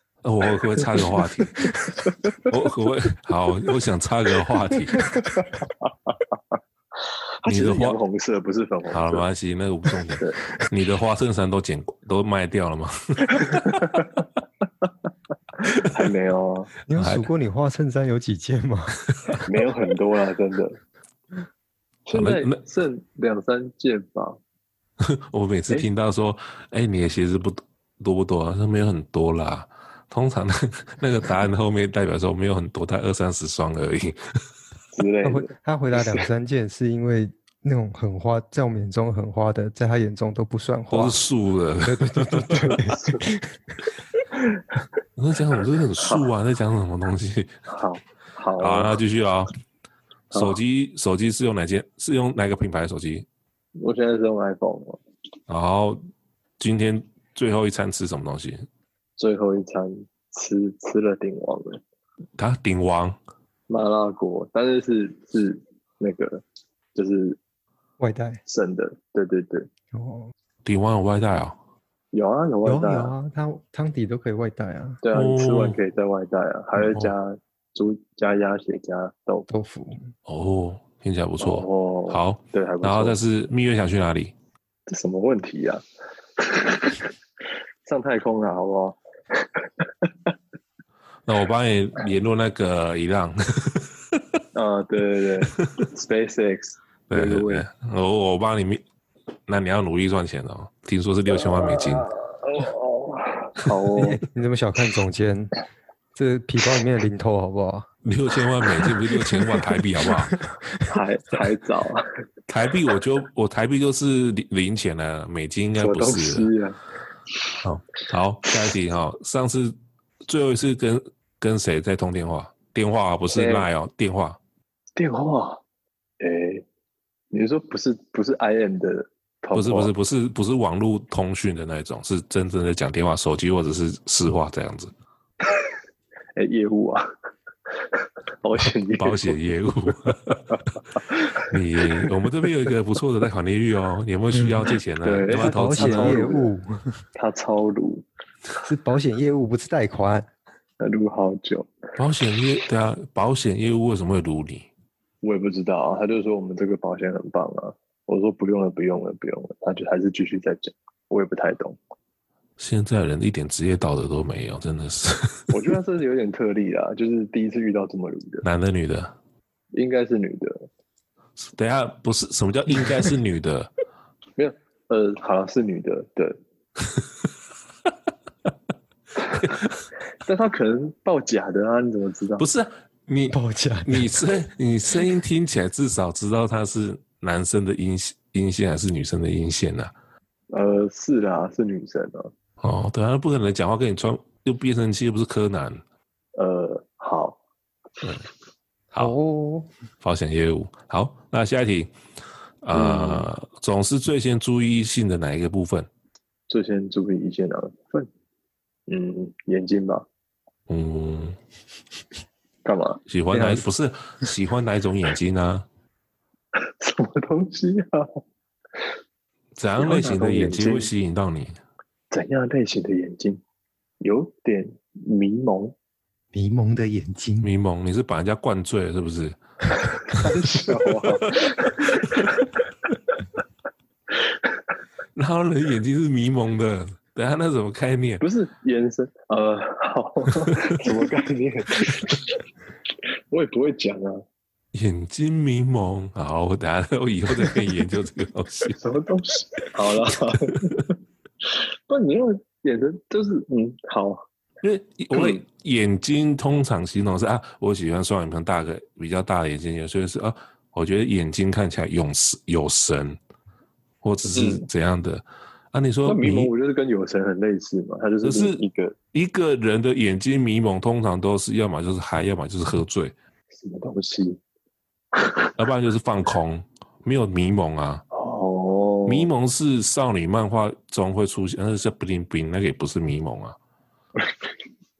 呃我会不会插个话 题？我我会好，我想插个话题。它你其实的是话洋红色，不是粉红好了，没色。关系，那个不重点哦对。你的花衬衫都剪都卖掉了吗？ 还没有啊， 你有还数过你花衬衫有几件吗？没有很多啦，真的。现那在那剩两三件吧，我每次诶听到说，哎、你的鞋子不多多不多、啊？说没有很多啦。通常 那那个答案后面代表说没有很多，才二三十双而已。之类他回的。他回答两三件，是因为那种很花，在我们眼中很花的，在他眼中都不算都花是。素的。 是我在讲我真的很素啊，在讲什么东西？好，好好，啊，那继续啊。手机手机是用哪件？是用哪个品牌的手机？我现在是用 iPhone，哦然后今天最后一餐吃什么东西？最后一餐吃吃了鼎王了，啊，鼎王麻辣锅，但是是是那个就是外带剩的，对对对，哦，鼎王有外带哦。有啊有外有带啊有啊，他汤底都可以外带啊，对啊，你吃完哦可以在外带啊，还会加猪加鸭血加豆腐，豆腐。 哦，听起来不错。哦，，好，对，还不错。然后再是蜜月想去哪里？这什么问题呀、 上太空了，好不好？那我帮你联络那个一 浪。啊、对对对，SpaceX，对对对对，哦我我帮你密，那你要努力赚钱哦。听说是六千万美金，啊哦哦，好哦哎，你怎么小看总监？ 这皮包里面的零头好不好？ 六千万美金不是六千万台币，好不好？还还早啊，台币我就我台币就是零零钱了，美金 应该什么不东是西了。啊？好，下一题哈、上次最后一次跟跟谁在通电话？电话啊不是谁 line 哦，电话。电话？哎、你是说不是不是 IM 的通话？不是不是不是不是网络通讯的那种，是真正的讲电话，手机或者是市话这样子，哎、业务啊， 保险业务保险业务。 你我们这边有一个不错的贷款利率哦，你有没有需要借钱呢？对要不要是投嗯保资险呢？业务他超撸，是保险业务，不是贷款。他撸好久，保险业对啊，保险业务为什么会如你？我也不知道啊。他就说我们这个保险很棒啊，我说不用了，不用了，不用了，他就还是继续在讲，我也不太懂。现在人一点职业道德都没有，真的是我觉得这是有点特例啊，就是第一次遇到这么撸的，男的女的。应该是女的，等一下不是什么叫应该是女的？没有，呃，好像是女的，对。 但她可能报假的啊，你怎么知道？不是啊你报价你声你声音听起来至少知道他是男生的音音线还是女生的啊音线呐、呃，是啦，是女生啊。哦，对啊，不可能讲话跟你穿又变声器，又不是柯南。呃，好，好，哦，保险业务。好，那下一题，呃，总是最先注意性的哪一个部分？最先注意一些哪份？嗯，眼睛吧。嗯，干嘛？ 喜欢哪对啊不是喜欢哪一种眼睛啊？什么东西啊？怎样类型的眼睛会吸引到你？怎样类型的眼睛？有点迷蒙，迷蒙的眼睛，迷蒙，你是把人家灌醉了是不是？很小啊。然后人眼睛是迷蒙的，等下那什么概念？不是延伸，呃，好， 什么概念？ 我也不会讲啊，眼睛迷蒙， 好，我等下我以后再跟你研究这个东西。 什么东西？好了，不，你用眼神就是嗯，好，因为我的嗯眼睛通常形容是啊，我喜欢双眼皮大个比较大的眼睛，有些是啊，我觉得眼睛看起来有神有神，或者是嗯怎样的、啊？你说那迷蒙迷我就是跟有神很类似嘛，他就可是是一个一个人的眼睛迷蒙，通常都是要么就是嗨，要么就是喝醉，啊什么东西要不然就是放空，没有迷蒙啊。哦，迷蒙是少女漫画中会出现，那是 bling bling，那个也不是迷蒙啊。